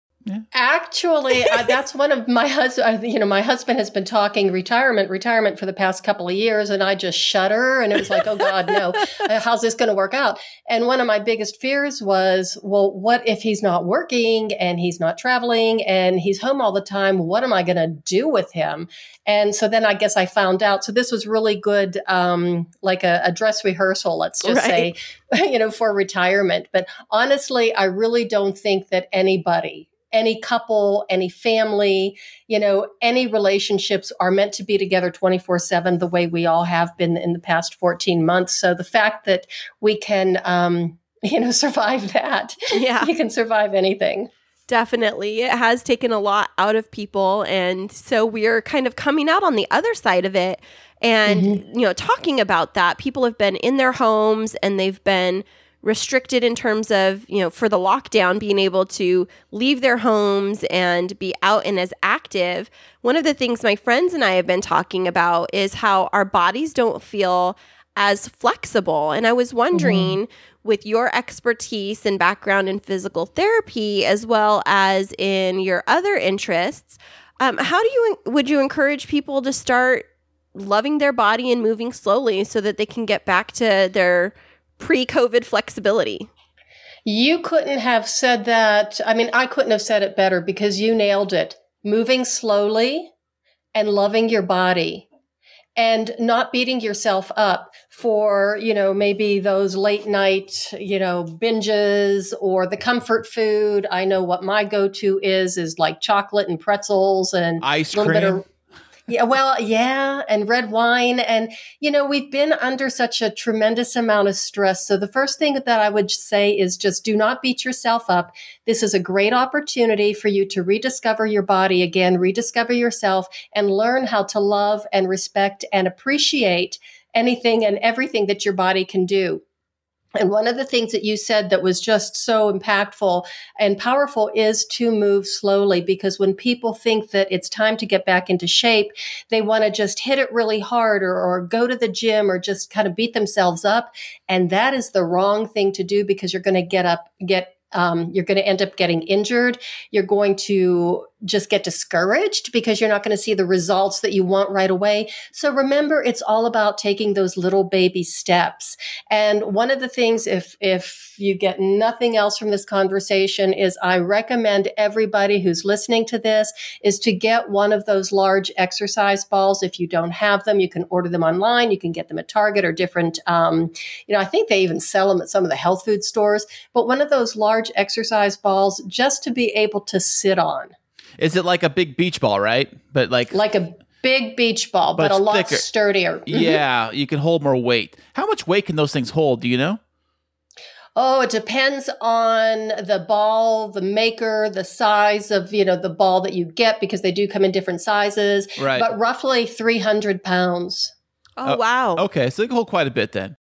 Actually, uh, that's one of my husband. You know, my husband has been talking retirement, retirement for the past couple of years, and I just shudder. And it was like, oh God, no! Uh, How's this going to work out? And one of my biggest fears was, well, what if he's not working and he's not traveling and he's home all the time? What am I going to do with him? And so then I guess I found out. So this was really good, um, like a, a dress rehearsal. Let's just say, you know, for retirement. But honestly, I really don't think that anybody any couple, any family, you know, any relationships are meant to be together 24 7 the way we all have been in the past 14 months. So the fact that we can, um, you know, survive that, Yeah. you can survive anything. Definitely. It has taken a lot out of people. And so we're kind of coming out on the other side of it and, you know, talking about that. People have been in their homes and they've been restricted in terms of, you know, for the lockdown, being able to leave their homes and be out and as active. One of the things my friends and I have been talking about is how our bodies don't feel as flexible. And I was wondering, with your expertise and background in physical therapy, as well as in your other interests, um, how do you would you encourage people to start loving their body and moving slowly so that they can get back to their pre-COVID flexibility? You couldn't have said that. I mean, I couldn't have said it better because you nailed it. Moving slowly and loving your body and not beating yourself up for, you know, maybe those late night, you know, binges or the comfort food. I know what my go to is, is like chocolate and pretzels and Ice a little bit cream. of yeah, well, yeah, and red wine. And, you know, we've been under such a tremendous amount of stress. So the first thing that I would say is just do not beat yourself up. This is a great opportunity for you to rediscover your body again, rediscover yourself, and learn how to love and respect and appreciate anything and everything that your body can do. And one of the things that you said that was just so impactful and powerful is to move slowly because when people think that it's time to get back into shape, they want to just hit it really hard or, or, go to the gym or just kind of beat themselves up. And that is the wrong thing to do because you're going to get up, get um, you're going to end up getting injured. You're going to just get discouraged because you're not going to see the results that you want right away. So remember, it's all about taking those little baby steps. And one of the things, if, if you get nothing else from this conversation is I recommend everybody who's listening to this is to get one of those large exercise balls. If you don't have them, you can order them online. You can get them at Target or different, um, you know, I think they even sell them at some of the health food stores, but one of those large exercise balls just to be able to sit on. Is it like a big beach ball, right? But like like a big beach ball, but, but a lot thicker. sturdier. Mm-hmm. yeah, you can hold more weight. How much weight can those things hold? Do you know? Oh, it depends on the ball, the maker, the size of you know the ball that you get because they do come in different sizes. Right. But roughly three hundred pounds. Oh, oh wow. Okay, so they can hold quite a bit then